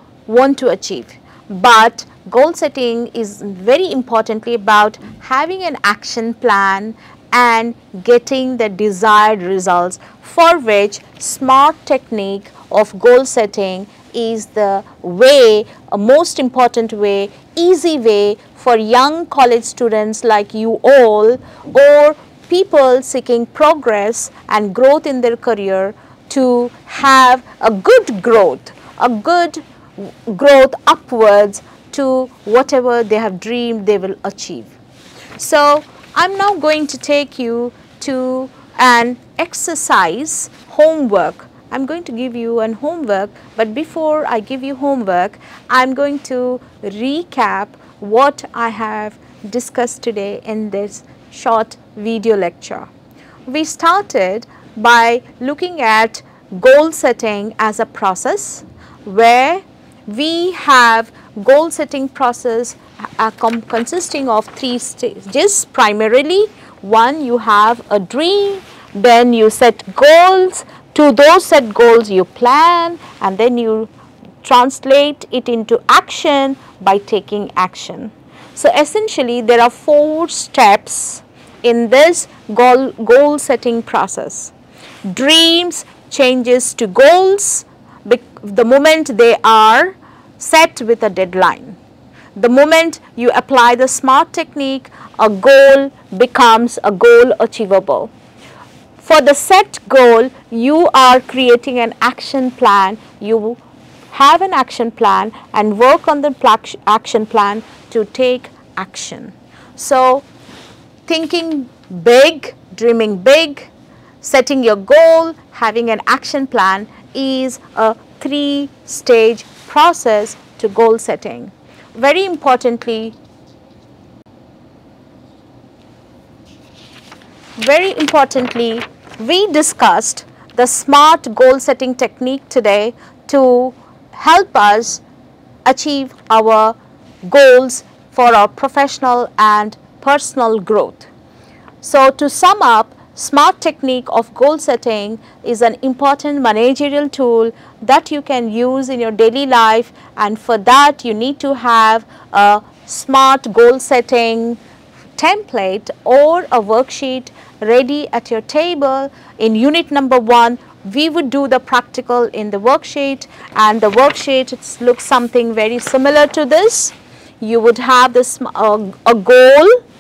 want to achieve, but goal setting is very importantly about having an action plan and getting the desired results for which smart technique of goal setting is the way, a most important way, easy way for young college students like you all or people seeking progress and growth in their career to have a good growth, a good growth upwards to whatever they have dreamed they will achieve. So, I am now going to take you to an exercise homework. I am going to give you an homework, but before I give you homework, I am going to recap what I have discussed today in this short video lecture. We started by looking at goal setting as a process where we have goal setting process uh, consisting of three stages primarily one you have a dream then you set goals to those set goals you plan and then you translate it into action by taking action. So, essentially there are four steps in this goal, goal setting process. Dreams changes to goals the moment they are set with a deadline. The moment you apply the SMART technique, a goal becomes a goal achievable. For the set goal, you are creating an action plan. You have an action plan and work on the action plan to take action. So, thinking big, dreaming big, setting your goal, having an action plan is a three stage process to goal setting. Very importantly, very importantly, we discussed the SMART goal setting technique today to help us achieve our goals for our professional and personal growth. So, to sum up SMART technique of goal setting is an important managerial tool that you can use in your daily life and for that you need to have a SMART goal setting template or a worksheet ready at your table. In unit number 1 we would do the practical in the worksheet and the worksheet looks something very similar to this. You would have this uh, a goal